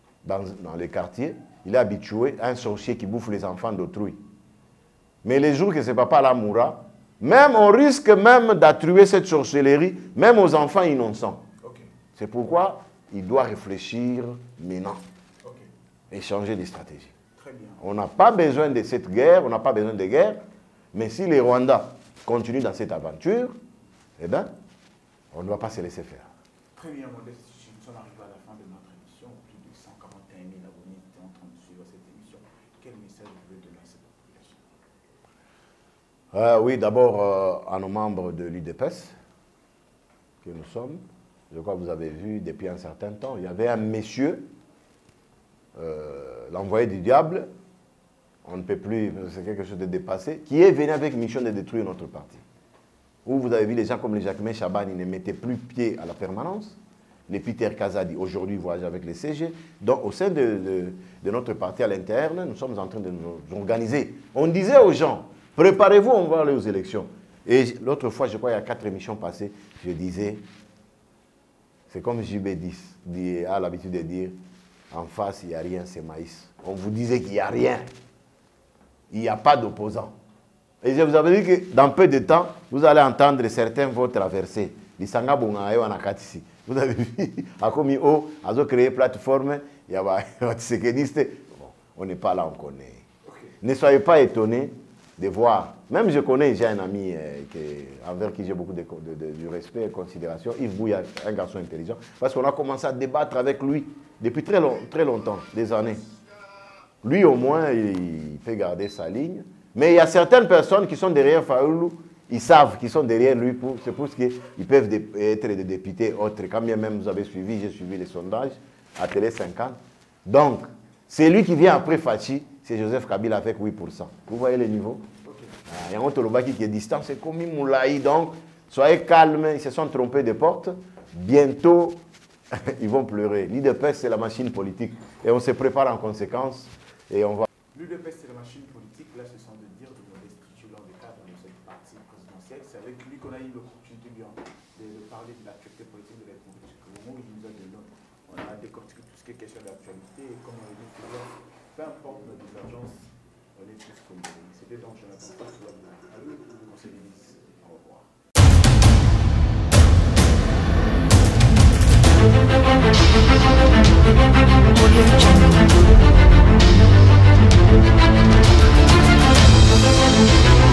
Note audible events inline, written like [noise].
dans, dans les quartiers. Il est habitué à un sorcier qui bouffe les enfants d'autrui. Mais les jours que ce papa-là mourra, même on risque même d'attribuer cette sorcellerie, même aux enfants innocents. C'est pourquoi il doit réfléchir maintenant et changer de stratégie. Très bien. On n'a pas besoin de cette guerre, on n'a pas besoin de guerre, mais si les Rwandais continuent dans cette aventure, eh bien, on ne doit pas se laisser faire. Très bien, Modeste. Nous sommes arrivés à la fin de notre émission. Plus de 141 000 abonnés étaient en train de suivre cette émission. Quel message vous voulez donner à cette population Euh, oui, d'abord euh, à nos membres de l'UDPS que nous sommes. Je crois que vous avez vu depuis un certain temps, il y avait un monsieur, euh, l'envoyé du diable, on ne peut plus, c'est quelque chose de dépassé, qui est venu avec mission de détruire notre parti. Où vous avez vu les gens comme les Jacquemin Chaban, ils ne mettaient plus pied à la permanence. Les Peter Kazadi, aujourd'hui, voyagent avec les CG. Donc, au sein de, de- de notre parti à l'interne, nous sommes en train de nous organiser. On disait aux gens, préparez-vous, on va aller aux élections. Et l'autre fois, je crois, il y a quatre émissions passées, je disais, c'est comme JB10 dit- a l'habitude de dire, en face, il n'y a rien, c'est maïs. On vous disait qu'il n'y a rien. Il n'y a pas d'opposant. Et je vous avais dit que dans peu de temps, vous allez entendre certains vont traverser. Lisanga Bonga Ewa Nakatisi. Vous avez vu, [laughs] a commis haut, a créé plateforme, il y a un [laughs] séquediste. Bon, on n'est pas là, on connaît. Ne soyez pas étonnés de voir. Même je connais, j'ai un ami euh, envers qui j'ai beaucoup de, de- de- du respect et considération, Yves Bouya, un garçon intelligent, parce qu'on a commencé à débattre avec lui depuis très, long- très longtemps, des années. Lui, au moins, il peut garder sa ligne. Mais il y a certaines personnes qui sont derrière Faoulou, ils savent qu'ils sont derrière lui, c'est pour ce qu'ils peuvent être des députés autres. Quand bien même vous avez suivi, j'ai suivi les sondages à Télé 50. Donc, c'est lui qui vient après Fachi, c'est Joseph Kabila avec 8%. Vous voyez le niveau Ah, Il y a un autre Lobaki qui est distant, c'est comme Moulaï. Donc, soyez calmes, ils se sont trompés de porte. Bientôt, [laughs] ils vont pleurer. L'IDPS, c'est la machine politique. Et on se prépare en conséquence. Et on va. L'UDPS, c'est la machine politique. Là, ce sont de dire de Modeste Titulant dans le cadre de cette partie présidentielle. C'est avec lui qu'on a eu l'opportunité de, de parler de l'actualité politique de la République. Au moment où il nous a donné, on a décortiqué tout ce qui est question d'actualité. Et comme on l'a dit peu importe notre divergence, on est tous. C'était. Au revoir.